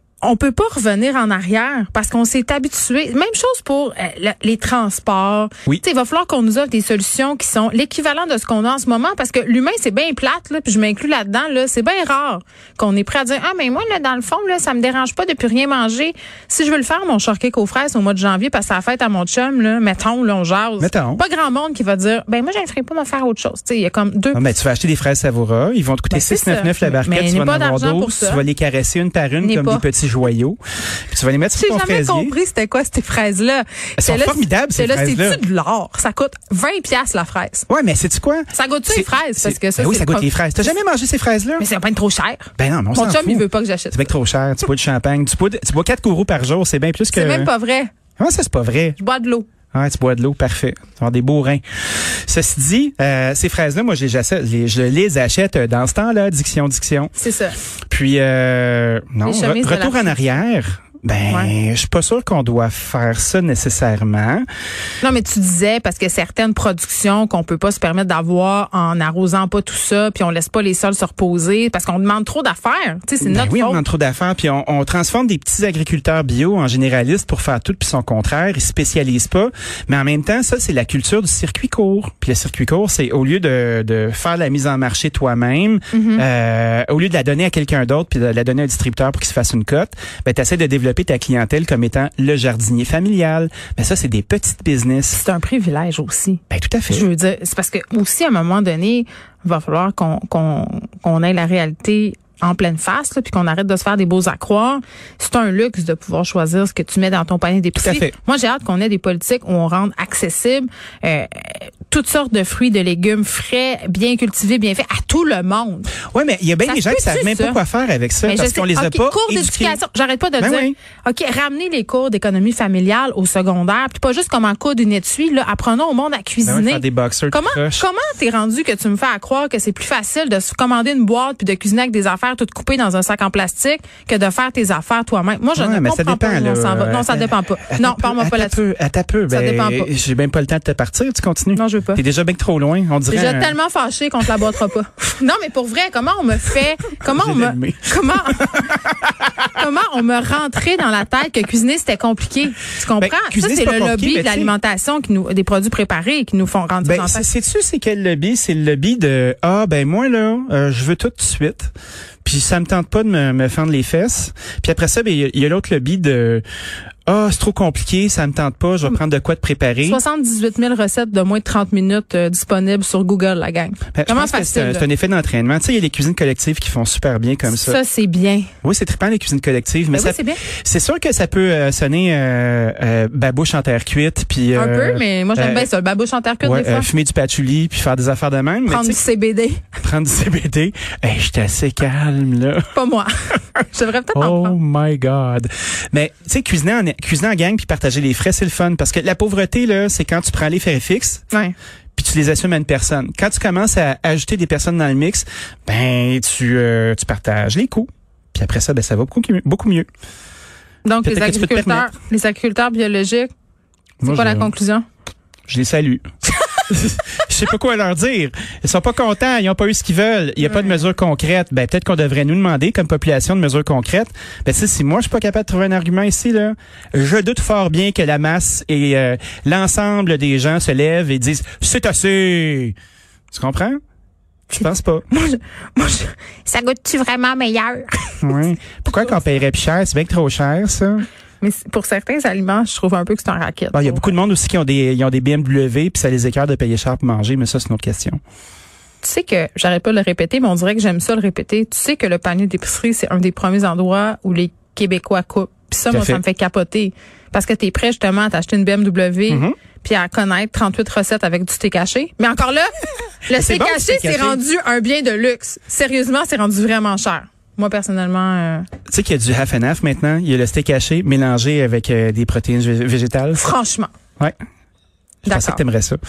on peut pas revenir en arrière parce qu'on s'est habitué. Même chose pour euh, la- les transports. Oui. Tu sais, il va falloir qu'on nous offre des solutions qui sont l'équivalent de ce qu'on a en ce moment parce que l'humain, c'est bien plate, là, puis je m'inclus là-dedans, là, c'est bien rare qu'on est prêt à dire, ah, mais moi, là, dans le fond, là, ça me dérange pas de plus rien manger. Si je veux le faire, mon shortcake aux fraises au mois de janvier parce que c'est la fête à mon chum, là, mettons, là, on jase. Mettons. Pas grand monde qui va dire, ben, moi, je ne ferai pas me faire autre chose. Tu sais, il y a comme deux Non, Ah, mais tu vas acheter des fraises Savoura, ils vont te coûter Ben, c'est 6,99 la ça. barquette, Mais tu vas n'aie en pas avoir d'argent 12, pour ça. tu vas les caresser une par une N'aie comme pas. des petits joyaux. Puis tu vas les mettre sur J'ai ton jamais fraisier. compris c'était quoi ces fraises-là. Elles sont J'étais là, formidables, ces j'étais là, fraises-là. C'est-tu de l'or? Ça coûte 20 pièces la fraise. Ouais, mais c'est tu quoi Ça goûte-tu C'est- les fraises? Parce c'est- que ça, Ben oui, c'est ça goûte pas- les fraises. T'as jamais mangé ces fraises-là Mais c'est pas trop cher. Ben non, mais on Mon s'en chum, fout. il veut pas que j'achète. C'est bien trop cher. Tu bois du champagne. Tu bois, de- tu bois 4 gourous par jour. C'est bien plus que. C'est même pas vrai. Comment ça, c'est pas vrai? Je bois de l'eau. Ouais, Hein, tu bois de l'eau, parfait. Tu vas avoir des beaux reins. Ceci dit, euh, ces fraises-là, moi, je les, achète, je les- je les achète euh, dans ce temps-là, diction, diction. C'est ça. Puis, euh, non, Les re- chemises de retour la- en arrière. Ben, Ouais. je suis pas sûr qu'on doit faire ça nécessairement. Non, mais tu disais, parce que certaines productions qu'on peut pas se permettre d'avoir en arrosant pas tout ça, puis on laisse pas les sols se reposer, parce qu'on demande trop d'affaires. Tu sais, c'est Ben notre oui, on faute. demande trop d'affaires, puis on, on transforme des petits agriculteurs bio en généralistes pour faire tout, puis son contraire, ils se spécialisent pas. Mais en même temps, ça, c'est la culture du circuit court. Puis le circuit court, c'est au lieu de, de faire la mise en marché toi-même, Mm-hmm. euh, au lieu de la donner à quelqu'un d'autre, puis de la donner à un distributeur pour qu'il se fasse une cote, ben, tu essaies de développer ta clientèle comme étant le jardinier familial. Ben, ça, c'est des petites business. C'est un privilège aussi. Ben, tout à fait. Je veux dire, c'est parce que aussi à un moment donné, il va falloir qu'on qu'on qu'on ait la réalité en pleine face, là, puis qu'on arrête de se faire des beaux accroires. C'est un luxe de pouvoir choisir ce que tu mets dans ton panier d'épicerie. Tout à fait. Moi, j'ai hâte qu'on ait des politiques où on rende accessible euh, toutes sortes de fruits, de légumes frais, bien cultivés, bien faits à tout le monde. Ouais, mais il y a bien Ça des se gens qui peut-tu, savent même ça? pas quoi faire avec ça Mais je parce sais- qu'on les a OK, pas cours éduqués. d'éducation, j'arrête pas de Ben dire. oui. OK, ramener les cours d'économie familiale au secondaire, puis pas juste comme en cours d'une étui, là, apprenons au monde à Ben cuisiner. oui, faire des boxers Comment croches. comment t'es rendu que tu me fais à croire que c'est plus facile de se commander une boîte puis de cuisiner avec des affaires toutes coupées dans un sac en plastique que de faire tes affaires toi-même Moi je Ouais, ne mais ça comprends pas où dépend, on là. s'en va. Non, ça Attends, dépend pas. Non, parle-moi pas là-dessus. À ta peu, Ça ben, dépend pas. J'ai même pas le temps de te partir. Tu continues. Non, je veux pas. T'es déjà bien que trop loin. On dirait. Déjà un- tellement fâchée qu'on te la boitera pas. Non, mais pour vrai, comment on me fait, comment J'ai on me, l'allumé. comment, comment on me rentrait dans la tête que cuisiner c'était compliqué. Tu comprends? Ben, Ça, cuisiner, c'est c'est pas le compliqué, lobby mais de tu sais- l'alimentation qui nous, des produits préparés qui nous font rendre Ben, ça c'est- sais-tu c'est quel lobby? C'est le lobby de Ah ben moi là, euh, je veux tout de suite. Puis ça me tente pas de me, me fendre les fesses. Puis après ça, ben il y a- il y a, l'autre lobby de Ah, c'est trop compliqué, ça me tente pas, Hum. je vais prendre de quoi de préparer. 78 000 recettes de moins de 30 minutes euh, disponibles sur Google, la gang. Ben, je Comment pense que c'est facile? un, c'est un effet d'entraînement. Tu sais, il y a les cuisines collectives qui font super bien comme ça. Ça, c'est bien. Oui, c'est trippant les cuisines collectives, mais Ben ça- oui, c'est bien. c'est sûr que ça peut euh, sonner euh, euh, babouche en terre cuite, puis Un euh, peu, mais moi, j'aime euh, bien ça. Le babouche en terre cuite, Ouais, des fois. euh, fumer du patchouli puis faire des affaires de même. Prendre mais du tu sais, CBD. prendre du CBD. Hey, j'étais assez calme, là. Pas moi. Je devrais peut-être en Oh prendre. my God. Mais, tu sais, cuisiner en, cuisiner en gang puis partager les frais, c'est le fun. Parce que la pauvreté, là, c'est quand tu prends les frais fixes Ouais. puis tu les assumes à une personne. Quand tu commences à ajouter des personnes dans le mix, ben, tu, euh, tu partages les coûts. Puis après ça, ben, ça va beaucoup, mieux- beaucoup mieux. Donc, les Peut-être que tu peux te agriculteurs, les agriculteurs biologiques, c'est Moi, quoi je- la conclusion? Je les salue. Je sais pas quoi leur dire. Ils sont pas contents, ils ont pas eu ce qu'ils veulent. Il y a pas de mesures concrètes. Ben peut-être qu'on devrait nous demander comme population de mesures concrètes. Ben tu sais, si moi je suis pas capable de trouver un argument ici là, je doute fort bien que la masse et euh, l'ensemble des gens se lèvent et disent c'est assez. Tu comprends Je pense pas. Ça goûte-tu vraiment meilleur? Ouais. Pourquoi qu'on paierait plus cher C'est bien que trop cher ça. Mais c'est- pour certains aliments, je trouve un peu que c'est un racket. Bon, Ah, il y a beaucoup de monde aussi qui ont des ils ont des BMW puis ça les écœure de payer cher pour manger, mais ça c'est une autre question. Tu sais que, j'arrête pas de le répéter, mais on dirait que j'aime ça le répéter. Tu sais que le panier d'épicerie, c'est un des premiers endroits où les Québécois coupent. Puis ça, Tout moi, à ça fait. Mhm. me fait capoter. Parce que t'es prêt, justement, à t'acheter une BMW. puis à connaître 38 recettes avec du thé caché. Mais encore là, le C'est thé bon, le caché, thé c'est caché. rendu un bien de luxe. Sérieusement, c'est rendu vraiment cher. Moi, personnellement, euh, Tu sais qu'il y a du half and half maintenant. Il y a le steak haché mélangé avec euh, des protéines vég- végétales. franchement, Ouais. Je pensais D'accord. que t'aimerais ça.